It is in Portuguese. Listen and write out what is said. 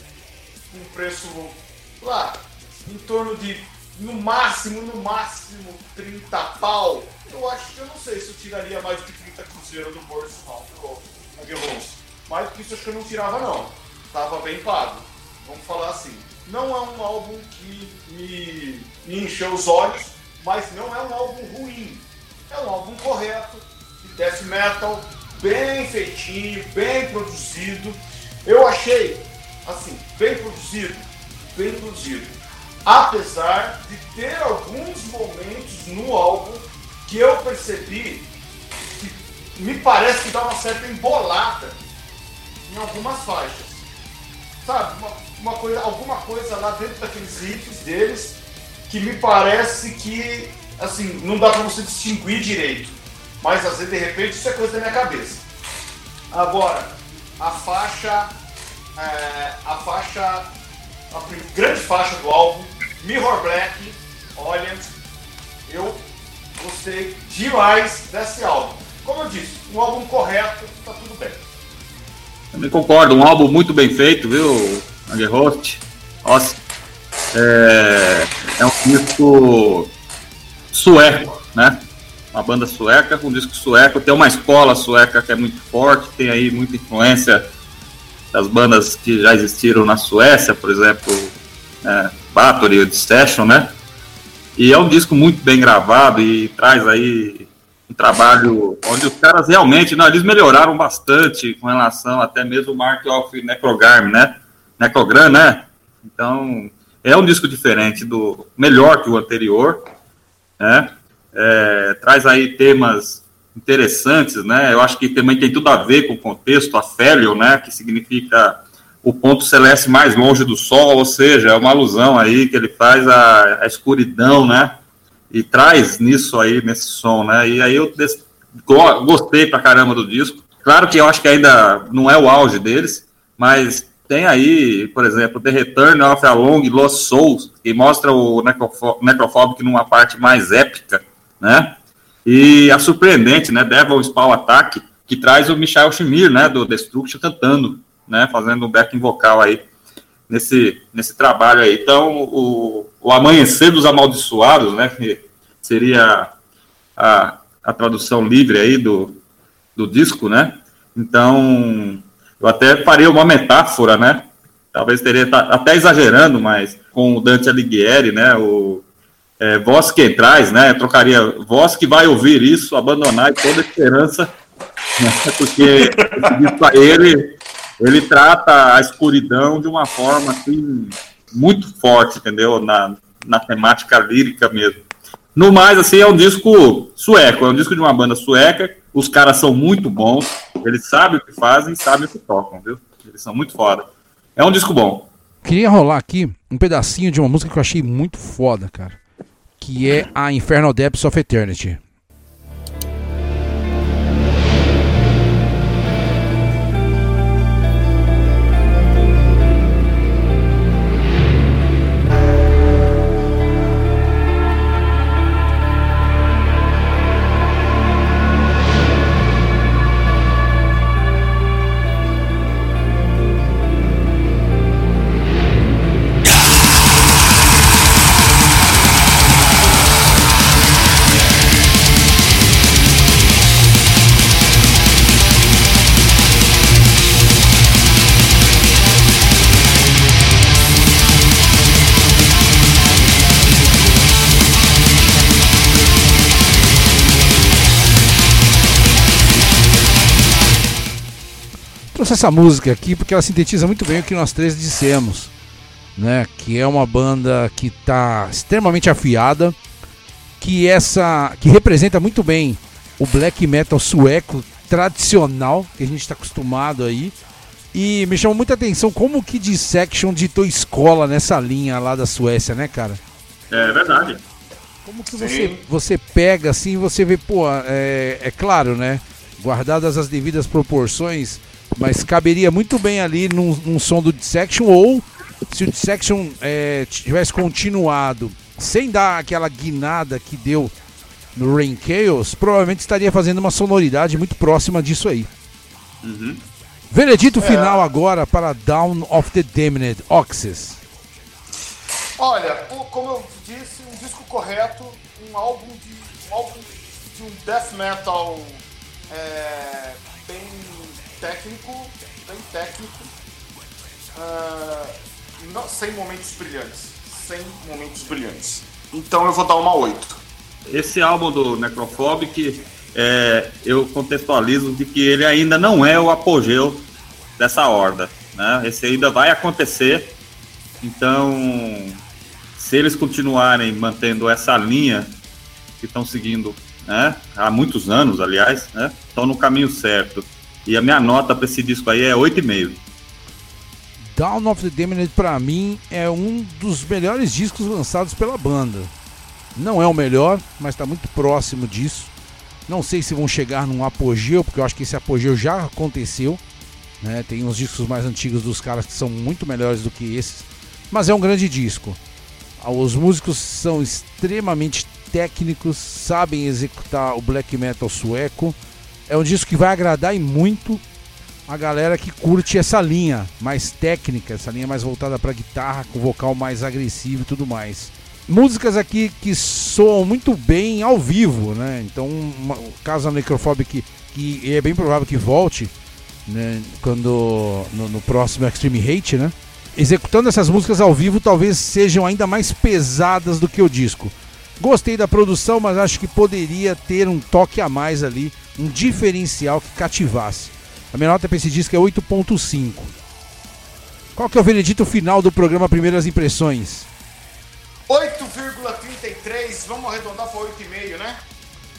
um preço lá em torno de no máximo, no máximo 30 pau. Eu acho que eu não sei se eu tiraria mais de 30 cruzeiro do bolso não, ficou Mais do que isso acho que eu não tirava não. Tava bem pago. Vamos falar assim. Não é um álbum que me, me encheu os olhos, mas não é um álbum ruim. É um álbum correto, de death metal, bem feitinho, bem produzido. Eu achei assim, bem produzido, bem produzido. Apesar de ter alguns momentos no álbum que eu percebi que me parece que dá uma certa embolada algumas faixas. Sabe, uma, uma coisa, alguma coisa lá dentro daqueles riffs deles que me parece que assim, não dá para você distinguir direito. Mas às vezes de repente isso é coisa da minha cabeça. Agora, a faixa é, a faixa, a grande faixa do álbum, Mirror Black. Olha, eu gostei demais desse álbum. Como eu disse, um álbum correto, tá tudo bem. Também concordo, um álbum muito bem feito, viu, Aguerhost? Nossa, é, é um disco sueco, né? uma banda sueca, um disco sueco, tem uma escola sueca que é muito forte, tem aí muita influência das bandas que já existiram na Suécia, por exemplo, é, Bathory ou Station, né? E é um disco muito bem gravado e traz aí um trabalho onde os caras realmente, não, eles melhoraram bastante com relação até mesmo o Mark of Necrogram, né? Necrogram, né? Então, é um disco diferente do melhor que o anterior, né? É, traz aí temas interessantes, né? Eu acho que também tem tudo a ver com o contexto, a Félio, né? Que significa o ponto celeste mais longe do Sol, ou seja, é uma alusão aí que ele faz à, à escuridão, né? E traz nisso aí, nesse som, né? E aí eu des... gostei pra caramba do disco. Claro que eu acho que ainda não é o auge deles, mas tem aí, por exemplo, The Return of a Long Lost Souls, que mostra o Necrophobic numa parte mais épica, né? E a surpreendente, né? Devil Spawn Attack, que traz o Michael Schmir, né? Do Destruction cantando, né? Fazendo um backing vocal aí nesse, nesse trabalho aí. Então, o, o Amanhecer dos Amaldiçoados, né? Que seria a, a tradução livre aí do, do disco, né? Então, eu até farei uma metáfora, né? Talvez teria até exagerando, mas com o Dante Alighieri, né? O, é, voz que entrais, né? Eu trocaria voz que vai ouvir isso, abandonar toda esperança, né? porque ele, ele trata a escuridão de uma forma assim, muito forte, entendeu? Na, na temática lírica mesmo. No mais, assim, é um disco sueco, é um disco de uma banda sueca, os caras são muito bons, eles sabem o que fazem e sabem o que tocam, viu? Eles são muito foda. É um disco bom. Queria rolar aqui um pedacinho de uma música que eu achei muito foda, cara que é a Infernal Depths of Eternity. Trouxe essa música aqui porque ela sintetiza muito bem o que nós três dissemos, né? Que é uma banda que está extremamente afiada, que essa, que representa muito bem o black metal sueco tradicional que a gente está acostumado aí. E me chamou muita atenção como que Dissection ditou escola nessa linha lá da Suécia, né, cara? É verdade. Como que você, você pega assim, você vê, pô, é, é claro, né? Guardadas as devidas proporções, mas caberia muito bem ali num, num som do Dissection, ou se o Dissection é, tivesse continuado sem dar aquela guinada que deu no Rain Chaos, provavelmente estaria fazendo uma sonoridade muito próxima disso aí. Uhum. Veredito é. final agora para Down of the Damned Oxys. Olha, como eu disse, um disco correto, um álbum de um, álbum de um death metal é, bem técnico, bem técnico, uh, não, sem momentos brilhantes. Sem momentos brilhantes. Então eu vou dar uma 8. Esse álbum do Necrophobic, é, eu contextualizo de que ele ainda não é o apogeu dessa horda. Né? Esse ainda vai acontecer. Então, se eles continuarem mantendo essa linha que estão seguindo né, há muitos anos, aliás, né, estão no caminho certo. E a minha nota para esse disco aí é 8,5. Down of the Damned para mim é um dos melhores discos lançados pela banda. Não é o melhor, mas está muito próximo disso. Não sei se vão chegar num apogeu, porque eu acho que esse apogeu já aconteceu. Né? Tem uns discos mais antigos dos caras que são muito melhores do que esses. Mas é um grande disco. Os músicos são extremamente técnicos, sabem executar o black metal sueco é um disco que vai agradar e muito a galera que curte essa linha mais técnica, essa linha mais voltada para guitarra, com vocal mais agressivo e tudo mais. músicas aqui que soam muito bem ao vivo, né? Então, uma, caso da Necrophobic, que é bem provável que volte, né? Quando no, no próximo Extreme Hate, né? Executando essas músicas ao vivo, talvez sejam ainda mais pesadas do que o disco. Gostei da produção, mas acho que poderia ter um toque a mais ali, um diferencial que cativasse. A minha nota para esse disco é 8.5. Qual que é o veredito final do programa Primeiras Impressões? 8,33, vamos arredondar para 8,5, né?